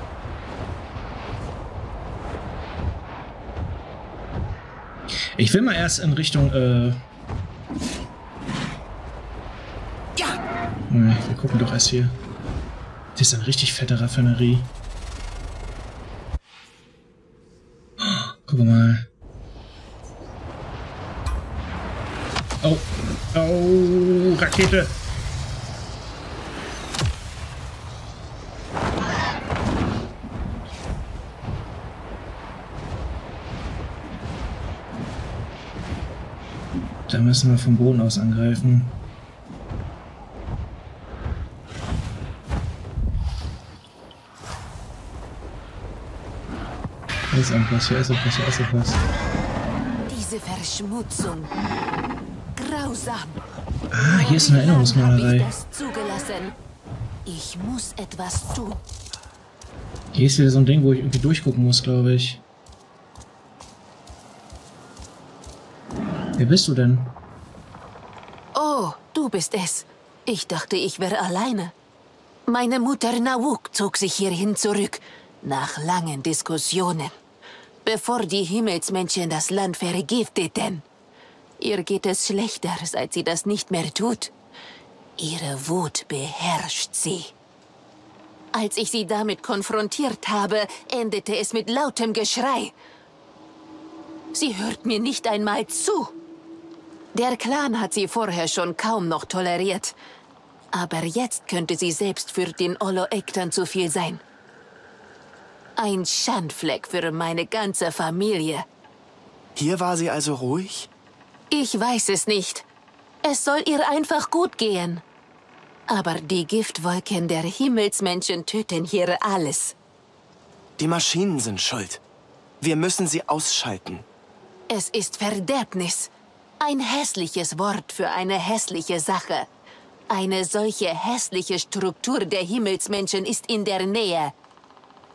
Ich will mal erst in Richtung, äh... Ja! Nee, wir gucken doch erst hier. Das ist eine richtig fette Raffinerie. Oh, guck mal. Oh. Oh, Rakete. Müssen wir vom Boden aus angreifen. Hier ist irgendwas, hier ist irgendwas, hier ist irgendwas. Diese Verschmutzung. Grausam. Ah, hier ist eine Erinnerungsmalerei. Ich muss etwas tun. Hier ist wieder so ein Ding, wo ich irgendwie durchgucken muss, glaube ich. Wer bist du denn? Bist es. Ich dachte, ich wäre alleine. Meine Mutter Nawuk zog sich hierhin zurück, nach langen Diskussionen, bevor die Himmelsmenschen das Land vergifteten. Ihr geht es schlechter, seit sie das nicht mehr tut. Ihre Wut beherrscht sie. Als ich sie damit konfrontiert habe, endete es mit lautem Geschrei. Sie hört mir nicht einmal zu. Der Clan hat sie vorher schon kaum noch toleriert. Aber jetzt könnte sie selbst für den Olo-Ektan zu viel sein. Ein Schandfleck für meine ganze Familie. Hier war sie also ruhig? Ich weiß es nicht. Es soll ihr einfach gut gehen. Aber die Giftwolken der Himmelsmenschen töten hier alles. Die Maschinen sind schuld. Wir müssen sie ausschalten. Es ist Verderbnis. Ein hässliches Wort für eine hässliche Sache. Eine solche hässliche Struktur der Himmelsmenschen ist in der Nähe.